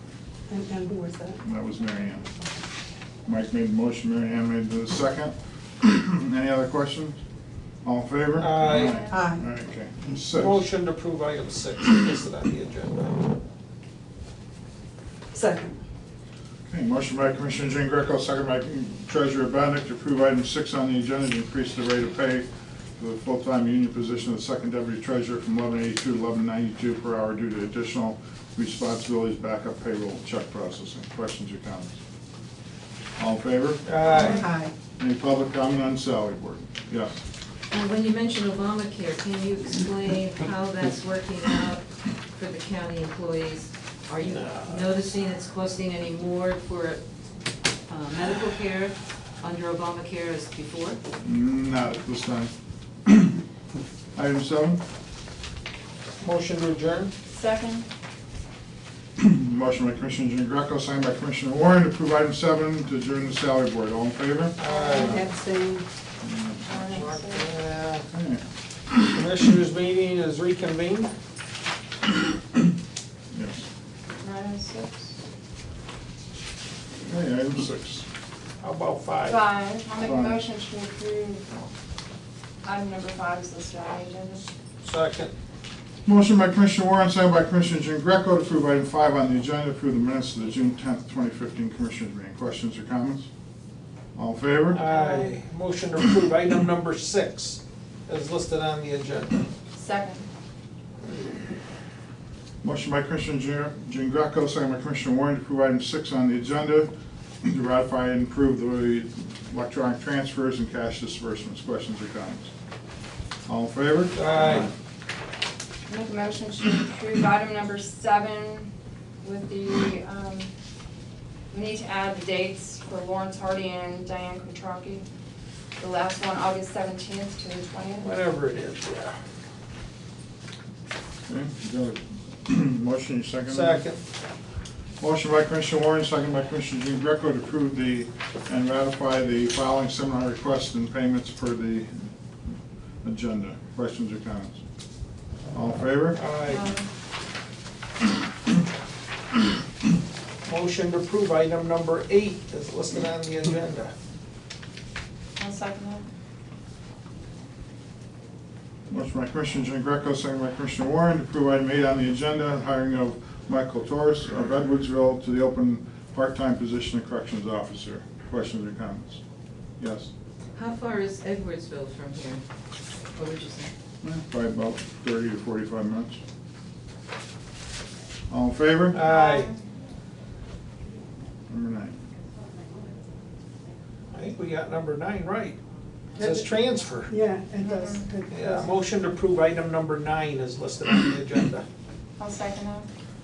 And, and who was that? that was Mary Ann. Mike made the motion, Mary Ann made the second. Any other questions? All in favor? Aye. Aye. All right, Okay, six. Motion to approve item six is listed on the agenda. Second. Okay, motion by Commissioner Jean Greco, second by Treasurer Benedict to approve item six on the agenda to increase the rate of pay for the full-time union position of the second deputy treasurer from eleven eighty-two to eleven ninety-two per hour due to additional responsibilities, backup payroll, check processing. Questions or comments? All in favor? Aye. Aye. Any public comment on salary board? Yes. And when you mention Obamacare, can you explain how that's working out for the county employees? Are you noticing it's costing any more for uh, medical care under Obamacare as before? Not at this time. Item seven, Motion to adjourn? Second. motion by Commissioner Jean Greco, signed by Commissioner Warren to approve item seven to adjourn the salary board. All in favor? Aye. Abstain. Uh, Okay. Commissioners meeting is reconvened. Yes. Right on six. Okay, item six. How about five? Five, I'll make a Five. motion to approve item number five is listed on the agenda. Second. Motion by Commissioner Warren, second by Commissioner Jean Greco to approve item five on the agenda, approve the minutes of the June tenth, twenty fifteen Commissioners meeting. Questions or comments? All in favor? Aye. Motion to approve item number six is listed on the agenda. Second. Motion by Commissioner Jean- Jean Greco, second by Commissioner Warren to approve item six on the agenda, to ratify and approve the electronic transfers and cash disbursements. Questions or comments? All in favor? Aye. I'll Make a motion to approve item number seven with the, um, we need to add the dates for Lawrence Hardy and Diane Kutraki. The last one, August seventeenth to the twentieth. Whatever it is, yeah. Okay, you got a motion, you second? it? Second. Motion by Commissioner Warren, second by Commissioner Jean Greco to approve the, and ratify the following seminar requests and payments per the agenda. Questions or comments? All in favor? Um, Aye. Motion to approve item number eight is listed on the agenda. I'll second that. Motion by Commissioner Jean Greco, second by Commissioner Warren to approve item eight on the agenda, hiring of Michael Torres of Edwardsville to the open part-time position of corrections officer. Questions or comments? Yes? How far is Edwardsville from here? What would you say? Probably about thirty to forty-five minutes. All in favor? Aye. Number nine. I think we got number nine right. It says transfer. Yeah, it does. It Yeah, does. motion to approve item number nine is listed on the agenda. I'll second that.